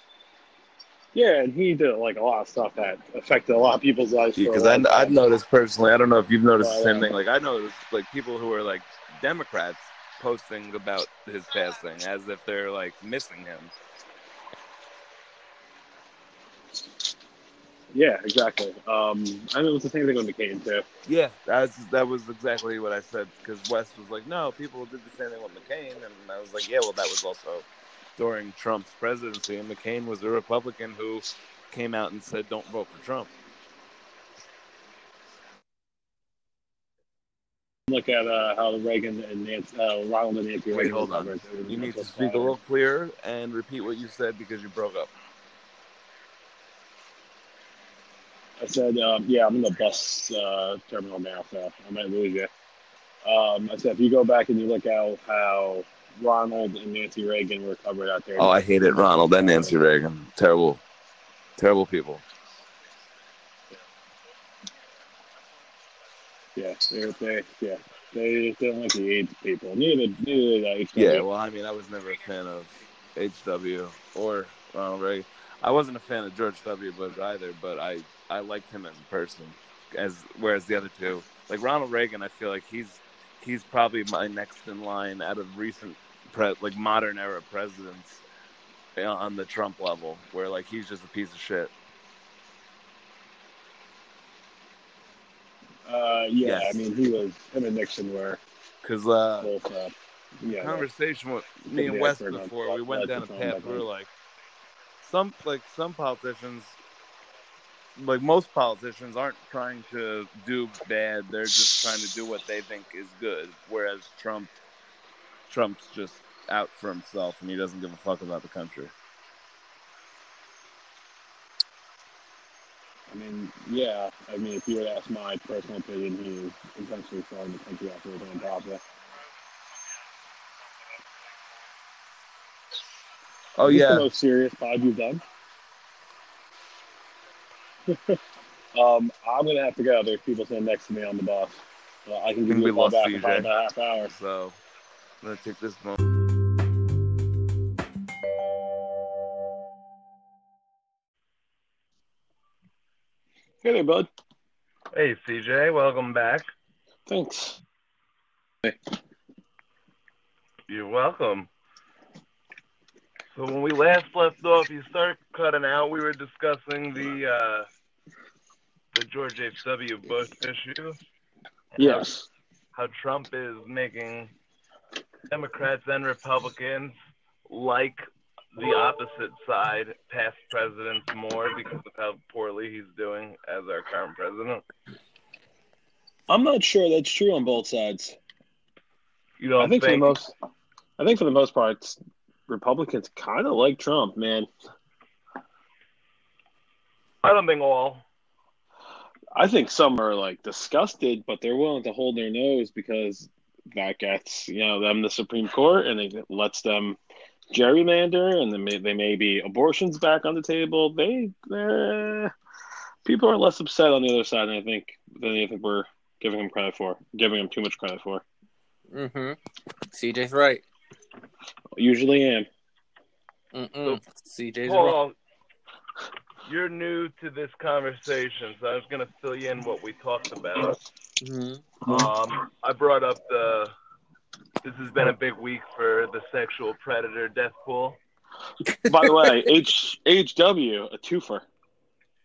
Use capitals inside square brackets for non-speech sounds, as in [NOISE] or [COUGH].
Yeah, and he did like a lot of stuff that affected a lot of people's lives. for a because I long I've time. noticed personally. I don't know if you've noticed the Yeah, same yeah. thing. Like I noticed like people who are like Democrats posting about his passing as if they're like missing him. Yeah, exactly. Um, I mean, it was the same thing with McCain too. Yeah, that's that was exactly what I said because West was like, no, people did the same thing with McCain, and I was like, yeah, well, that was also during Trump's presidency, and McCain was a Republican who came out and said, don't vote for Trump. Look at uh, how Reagan and Nancy, uh, Ronald and Nancy. Wait, Reagan hold on. governed. It was You need to just speak a fine. little clearer and repeat what you said because you broke up. I said, um, yeah, I'm in the bus uh, terminal now, so I might lose you. Um, I said, if you go back and you look out how Ronald and Nancy Reagan were covered out there. Oh, I hated Ronald and Nancy Reagan. Terrible, terrible people. yeah, they, they, yeah, they just didn't like the AIDS people. Neither, neither did I. Yeah, well, I mean, I was never a fan of HW or Ronald Reagan. I wasn't a fan of George W. Bush either, but I I liked him as a person. As whereas the other two, like Ronald Reagan, I feel like he's he's probably my next in line out of recent pre, like modern era presidents you know, on the Trump level, where like he's just a piece of shit. uh, yeah, Yes. I mean, he was him and Nixon were Because uh, both. Uh, yeah, conversation with Could me be and Wes expert on before we went down a politics and all path. that. We were like, some like some politicians, like most politicians, aren't trying to do bad. They're just trying to do what they think is good. Whereas Trump, Trump's just out for himself and he doesn't give a fuck about the country. I mean, yeah. I mean, if you would ask my personal opinion, he is intentionally throwing the country off his own process. Oh Is this the yeah, most serious pod you've done. [LAUGHS] um, I'm gonna have to go. There's people sitting next to me on the bus. Uh, I can give think you we a call lost back CJ. in probably about a half hour. so I'm gonna take this moment. Hey there, bud. Uh, Hey, CJ, welcome back. Thanks. You're welcome. So when we last left off, you start cutting out. We were discussing the uh, the George H. W. Bush issue. Yes. How Trump is making Democrats and Republicans like the opposite side, past presidents more because of how poorly he's doing as our current president. I'm not sure that's true on both sides. You don't I think, for the most, I think for the most part, Republicans kind of like Trump, man. I don't think all. I think some are like disgusted, but they're willing to hold their nose because that gets you know them the Supreme Court, and it lets them gerrymander, and then may, they may be abortions back on the table. They they're- people are less upset on the other side, than I think than I think we're giving them credit for, giving them too much credit for. Mm-hmm. CJ's right. Usually am. Mm-mm. CJ's right. Paul, you're new to this conversation, so I was going to fill you in what we talked about. Mhm. Um, I brought up the. This has been a big week for the sexual predator death pool. By the way, H HW a twofer.